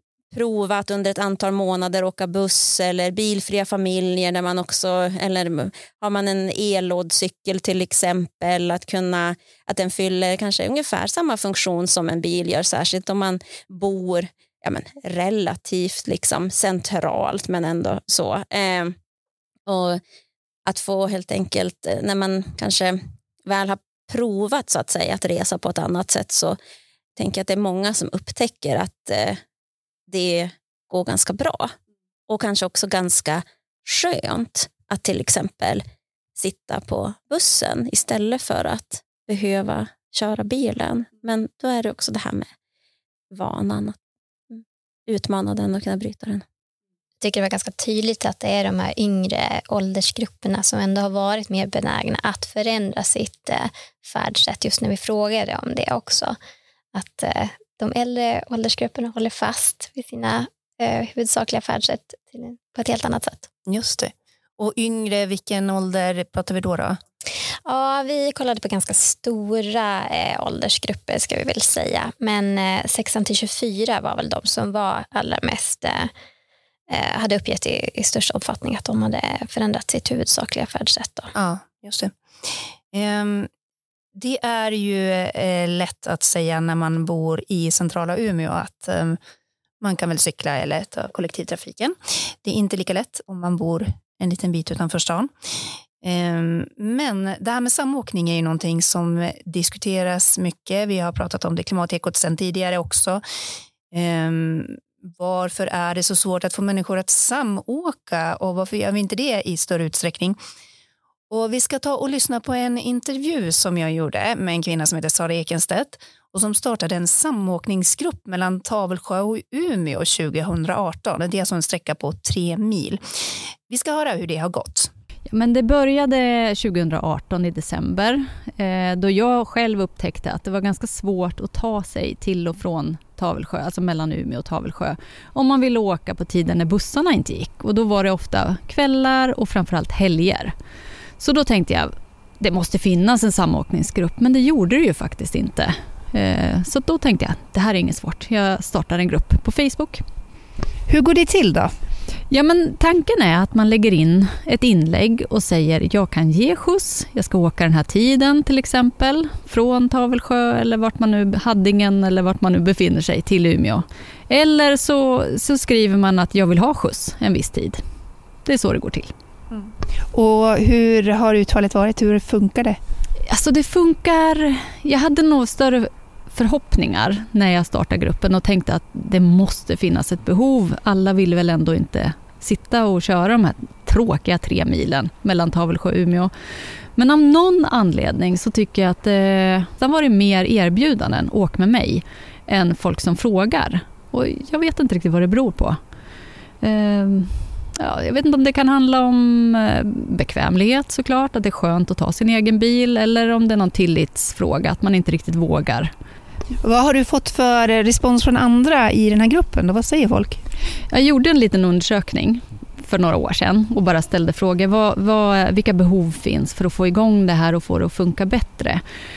prova att under ett antal månader åka buss eller bilfria familjer där man också, eller har man en ellådcykel till exempel, att kunna, att den fyller kanske ungefär samma funktion som en bil gör, särskilt om man bor ja, men, relativt liksom centralt men ändå så. Eh, och att få helt enkelt, eh, när man kanske väl har provat så att säga att resa på ett annat sätt så tänker jag att det är många som upptäcker att eh, det går ganska bra. Och kanske också ganska skönt att till exempel sitta på bussen istället för att behöva köra bilen. Men då är det också det här med vanan, att utmana den och kunna bryta den. Jag tycker det var ganska tydligt att det är de här yngre åldersgrupperna som ändå har varit mer benägna att förändra sitt eh, färdsätt just när vi frågade om det också. Att eh, de äldre åldersgrupperna håller fast vid sina eh, huvudsakliga färdsätt på ett helt annat sätt. Just det. Och yngre, vilken ålder pratar vi då? då? Ja, vi kollade på ganska stora eh, åldersgrupper ska vi väl säga. Men eh, 16 till 24 var väl de som var allra mest eh, eh hade uppgett i, i största omfattning att de hade förändrat sitt huvudsakliga färdsätt. Då. Ja, just det. Um, det är ju eh, lätt att säga när man bor i centrala Umeå att eh, man kan väl cykla eller ta kollektivtrafiken. Det är inte lika lätt om man bor en liten bit utanför stan. Ehm, men det här med samåkning är ju någonting som diskuteras mycket. Vi har pratat om det klimatekot sedan tidigare också. Ehm, varför är det så svårt att få människor att samåka och varför gör vi inte det i större utsträckning? Och vi ska ta och lyssna på en intervju som jag gjorde med en kvinna som heter Sara Ekenstedt och som startade en samåkningsgrupp mellan Tavelsjö och Umeå 2018. Det är alltså en sträcka på tre mil. Vi ska höra hur det har gått. Men det började 2018 i december eh, då jag själv upptäckte att det var ganska svårt att ta sig till och från Tavelsjö, alltså mellan Umeå och Tavelsjö, om man ville åka på tiden när bussarna inte gick. Och då var det ofta kvällar och framförallt helger. Så då tänkte jag, det måste finnas en samåkningsgrupp, men det gjorde det ju faktiskt inte. Eh, så då tänkte jag, det här är inget svårt. Jag startar en grupp på Facebook. Hur går det till då? Ja, men tanken är att man lägger in ett inlägg och säger jag kan ge skjuts, jag ska åka den här tiden till exempel, från Tavelsjö eller vart man nu, Haddingen eller vart man nu befinner sig till Umeå. Eller så, så skriver man att jag vill ha skjuts en viss tid. Det är så det går till. Mm. Och hur har utfallet varit? Hur funkar det? Alltså det funkar... Jag hade nog större förhoppningar när jag startade gruppen och tänkte att det måste finnas ett behov. Alla vill väl ändå inte sitta och köra de här tråkiga tre milen mellan Tavelsjö och Umeå. Men av någon anledning så tycker jag att eh, det har varit mer erbjudanden, åk med mig, än folk som frågar. Och jag vet inte riktigt vad det beror på. Eh, ja, jag vet inte om det kan handla om eh, bekvämlighet såklart, att det är skönt att ta sin egen bil, eller om det är någon tillitsfråga, att man inte riktigt vågar. Vad har du fått för eh, respons från andra i den här gruppen? Då? Vad säger folk? Jag gjorde en liten undersökning för några år sedan och bara ställde frågor. Vad, vad, vilka behov finns för att få igång det här och få det att funka bättre?